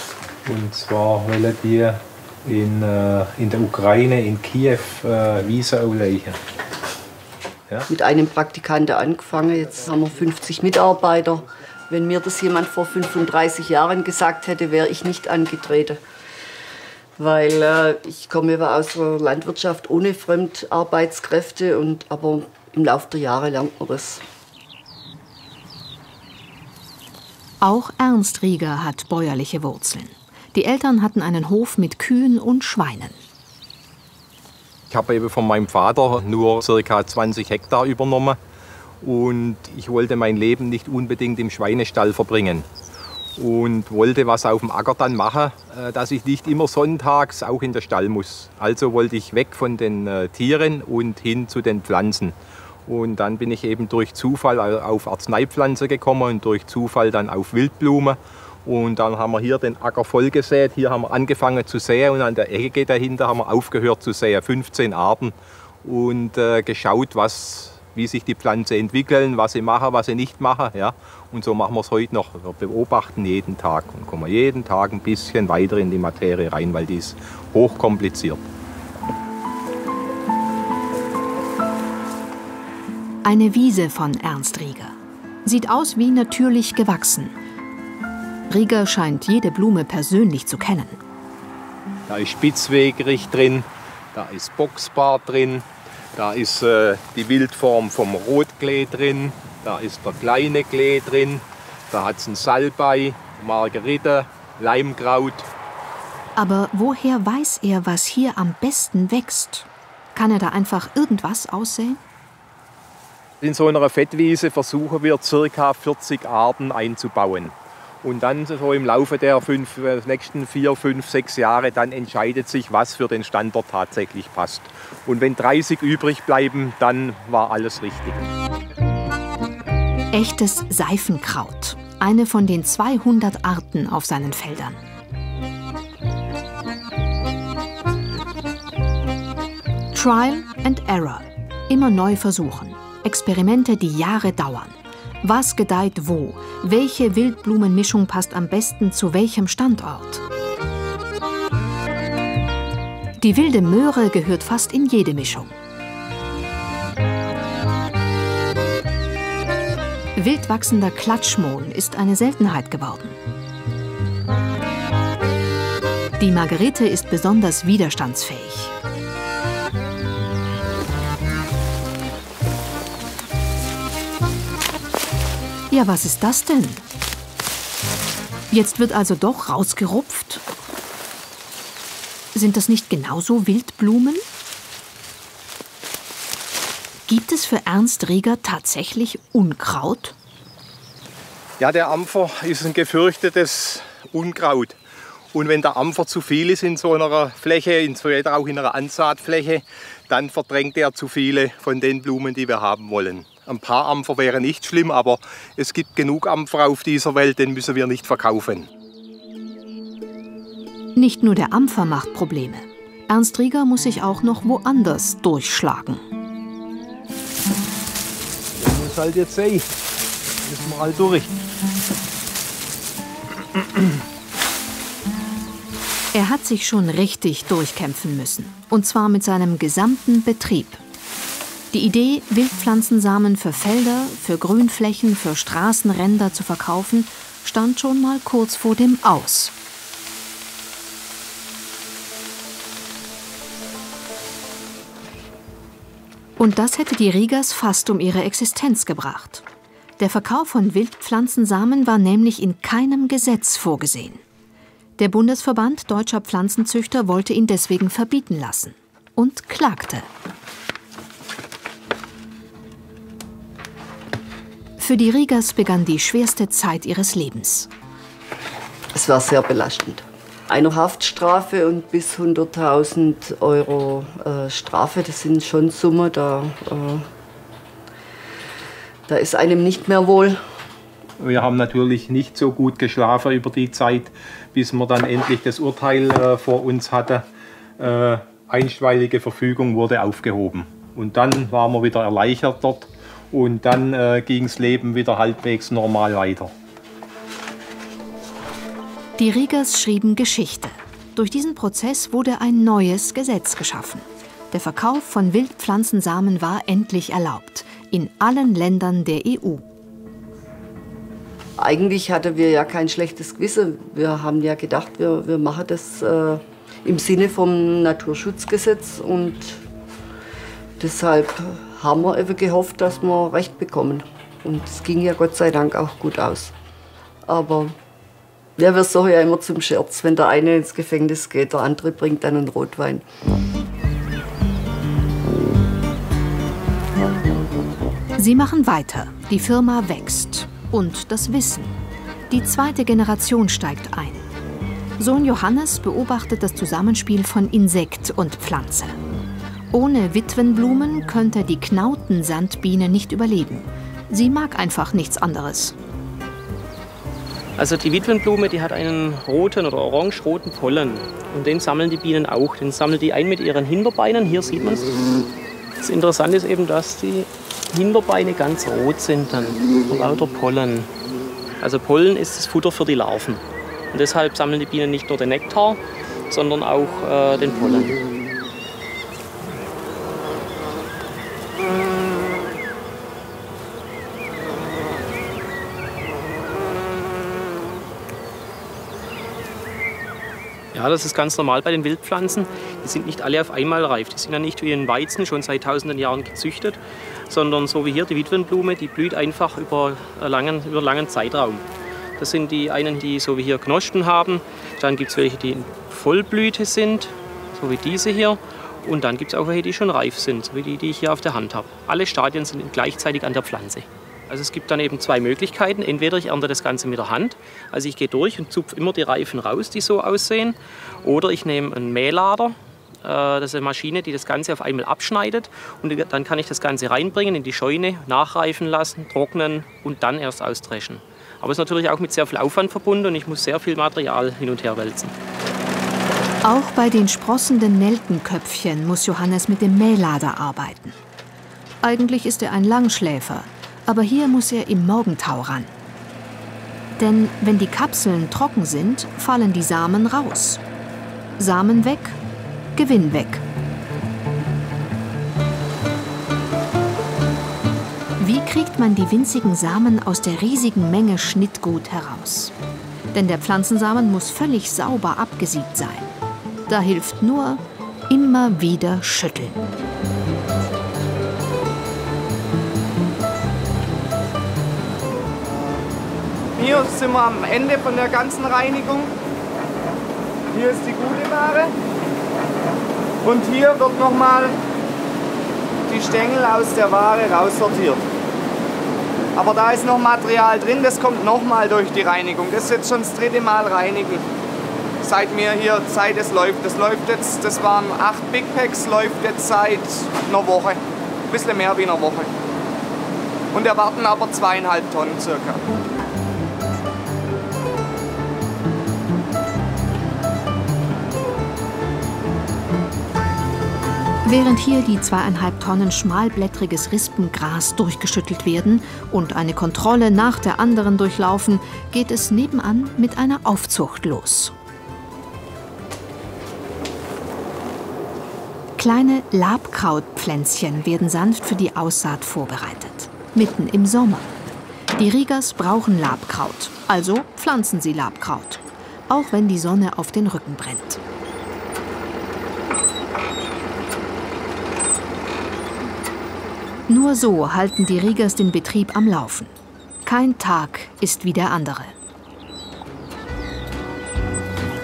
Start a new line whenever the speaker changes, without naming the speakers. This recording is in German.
Und zwar wollen die in, äh, in der Ukraine, in Kiew, äh, Wiese auflegen.
Mit einem Praktikanten angefangen. Jetzt haben wir 50 Mitarbeiter. Wenn mir das jemand vor 35 Jahren gesagt hätte, wäre ich nicht angetreten. Weil äh, ich komme aus der Landwirtschaft ohne Fremdarbeitskräfte. Und, aber im Laufe der Jahre lernt man das.
Auch Ernst Rieger hat bäuerliche Wurzeln. Die Eltern hatten einen Hof mit Kühen und Schweinen.
Ich habe eben von meinem Vater nur ca. 20 Hektar übernommen und ich wollte mein Leben nicht unbedingt im Schweinestall verbringen und wollte was auf dem Acker dann machen, äh, dass ich nicht immer sonntags auch in den Stall muss. Also wollte ich weg von den äh, Tieren und hin zu den Pflanzen. Und dann bin ich eben durch Zufall auf Arzneipflanze gekommen und durch Zufall dann auf Wildblume. Und dann haben wir hier den Acker voll gesät. Hier haben wir angefangen zu säen und an der Ecke dahinter haben wir aufgehört zu säen. 15 Arten und äh, geschaut, was, wie sich die Pflanzen entwickeln, was sie machen, was sie nicht machen. Ja. Und so machen wir es heute noch. Wir beobachten jeden Tag und kommen jeden Tag ein bisschen weiter in die Materie rein, weil die ist hochkompliziert.
Eine Wiese von Ernst Rieger. Sieht aus wie natürlich gewachsen. Rieger scheint jede Blume persönlich zu kennen.
Da ist Spitzwegerich drin, da ist Boxbar drin, da ist äh, die Wildform vom Rotklee drin, da ist der kleine Klee drin, da hat es einen Salbei, Margerite, Leimkraut.
Aber woher weiß er, was hier am besten wächst? Kann er da einfach irgendwas aussehen?
In so einer Fettwiese versuchen wir ca. 40 Arten einzubauen. Und dann so im Laufe der fünf, äh, nächsten vier, fünf, sechs Jahre, dann entscheidet sich, was für den Standort tatsächlich passt. Und wenn 30 übrig bleiben, dann war alles richtig.
Echtes Seifenkraut. Eine von den 200 Arten auf seinen Feldern. Trial and Error. Immer neu versuchen. Experimente, die Jahre dauern. Was gedeiht wo? Welche Wildblumenmischung passt am besten zu welchem Standort? Die wilde Möhre gehört fast in jede Mischung. Wild wachsender Klatschmohn ist eine Seltenheit geworden. Die Margerite ist besonders widerstandsfähig. Ja, was ist das denn? Jetzt wird also doch rausgerupft? Sind das nicht genauso Wildblumen? Gibt es für Ernst Rieger tatsächlich Unkraut?
Ja, der Ampfer ist ein gefürchtetes Unkraut. Und wenn der Ampfer zu viel ist in so einer Fläche, insbesondere auch in einer Ansaatfläche, dann verdrängt er zu viele von den Blumen, die wir haben wollen. Ein paar Ampfer wäre nicht schlimm, aber es gibt genug Ampfer auf dieser Welt, den müssen wir nicht verkaufen.
Nicht nur der Ampfer macht Probleme. Ernst Rieger muss sich auch noch woanders durchschlagen.
Das muss halt jetzt sein. Müssen wir halt durch.
Er hat sich schon richtig durchkämpfen müssen. Und zwar mit seinem gesamten Betrieb. Die Idee, Wildpflanzensamen für Felder, für Grünflächen, für Straßenränder zu verkaufen, stand schon mal kurz vor dem Aus. Und das hätte die Riegers fast um ihre Existenz gebracht. Der Verkauf von Wildpflanzensamen war nämlich in keinem Gesetz vorgesehen. Der Bundesverband deutscher Pflanzenzüchter wollte ihn deswegen verbieten lassen und klagte. Für die Riegers begann die schwerste Zeit ihres Lebens.
Es war sehr belastend. Eine Haftstrafe und bis 100.000 Euro äh, Strafe, das sind schon Summen, da, äh, da ist einem nicht mehr wohl.
Wir haben natürlich nicht so gut geschlafen über die Zeit, bis wir dann endlich das Urteil äh, vor uns hatten. Äh, einstweilige Verfügung wurde aufgehoben. Und dann waren wir wieder erleichtert dort und dann äh, ging das Leben wieder halbwegs normal weiter.
Die Riegers schrieben Geschichte. Durch diesen Prozess wurde ein neues Gesetz geschaffen. Der Verkauf von Wildpflanzensamen war endlich erlaubt. In allen Ländern der EU.
Eigentlich hatten wir ja kein schlechtes Gewissen. Wir haben ja gedacht, wir, wir machen das äh, im Sinne vom Naturschutzgesetz und deshalb haben wir eben gehofft, dass wir Recht bekommen. Und es ging ja Gott sei Dank auch gut aus. Aber ja, wir sagen ja immer zum Scherz, wenn der eine ins Gefängnis geht, der andere bringt dann einen Rotwein.
Sie machen weiter. Die Firma wächst. Und das Wissen. Die zweite Generation steigt ein. Sohn Johannes beobachtet das Zusammenspiel von Insekt und Pflanze. Ohne Witwenblumen könnte die Knautensandbiene nicht überleben. Sie mag einfach nichts anderes.
Also die Witwenblume, die hat einen roten oder orange-roten Pollen. Und den sammeln die Bienen auch. Den sammeln die ein mit ihren Hinterbeinen. Hier sieht man es. Das Interessante ist eben, dass die Hinterbeine ganz rot sind dann. Lauter Pollen. Also Pollen ist das Futter für die Larven. Und deshalb sammeln die Bienen nicht nur den Nektar, sondern auch äh, den Pollen. Ja, das ist ganz normal bei den Wildpflanzen. Die sind nicht alle auf einmal reif. Die sind ja nicht wie ein Weizen schon seit tausenden Jahren gezüchtet, sondern so wie hier die Witwenblume, die blüht einfach über einen langen, über einen langen Zeitraum. Das sind die einen, die so wie hier Knospen haben. Dann gibt es welche, die in Vollblüte sind, so wie diese hier. Und dann gibt es auch welche, die schon reif sind, so wie die, die ich hier auf der Hand habe. Alle Stadien sind gleichzeitig an der Pflanze. Also es gibt dann eben zwei Möglichkeiten. Entweder ich ernte das Ganze mit der Hand, also ich gehe durch und zupfe immer die Reifen raus, die so aussehen. Oder ich nehme einen Mählader, äh, das ist eine Maschine, die das Ganze auf einmal abschneidet. Und dann kann ich das Ganze reinbringen in die Scheune, nachreifen lassen, trocknen und dann erst austreschen. Aber es ist natürlich auch mit sehr viel Aufwand verbunden und ich muss sehr viel Material hin und her wälzen.
Auch bei den sprossenden Nelkenköpfchen muss Johannes mit dem Mählader arbeiten. Eigentlich ist er ein Langschläfer, aber hier muss er im Morgentau ran. Denn wenn die Kapseln trocken sind, fallen die Samen raus. Samen weg, Gewinn weg. Wie kriegt man die winzigen Samen aus der riesigen Menge Schnittgut heraus? Denn der Pflanzensamen muss völlig sauber abgesiebt sein. Da hilft nur immer wieder schütteln.
Hier sind wir am Ende von der ganzen Reinigung. Hier ist die gute Ware. Und hier wird nochmal die Stängel aus der Ware raussortiert. Aber da ist noch Material drin, das kommt nochmal durch die Reinigung. Das ist jetzt schon das dritte Mal reinigen. Seit mir hier, seit es läuft. Das läuft jetzt, das waren acht Big Packs, läuft jetzt seit einer Woche. Ein bisschen mehr wie einer Woche. Und erwarten aber zweieinhalb Tonnen circa.
Während hier die zweieinhalb Tonnen schmalblättriges Rispengras durchgeschüttelt werden und eine Kontrolle nach der anderen durchlaufen, geht es nebenan mit einer Aufzucht los. Kleine Labkrautpflänzchen werden sanft für die Aussaat vorbereitet. Mitten im Sommer. Die Riegers brauchen Labkraut, also pflanzen sie Labkraut. Auch wenn die Sonne auf den Rücken brennt. Nur so halten die Riegers den Betrieb am Laufen. Kein Tag ist wie der andere.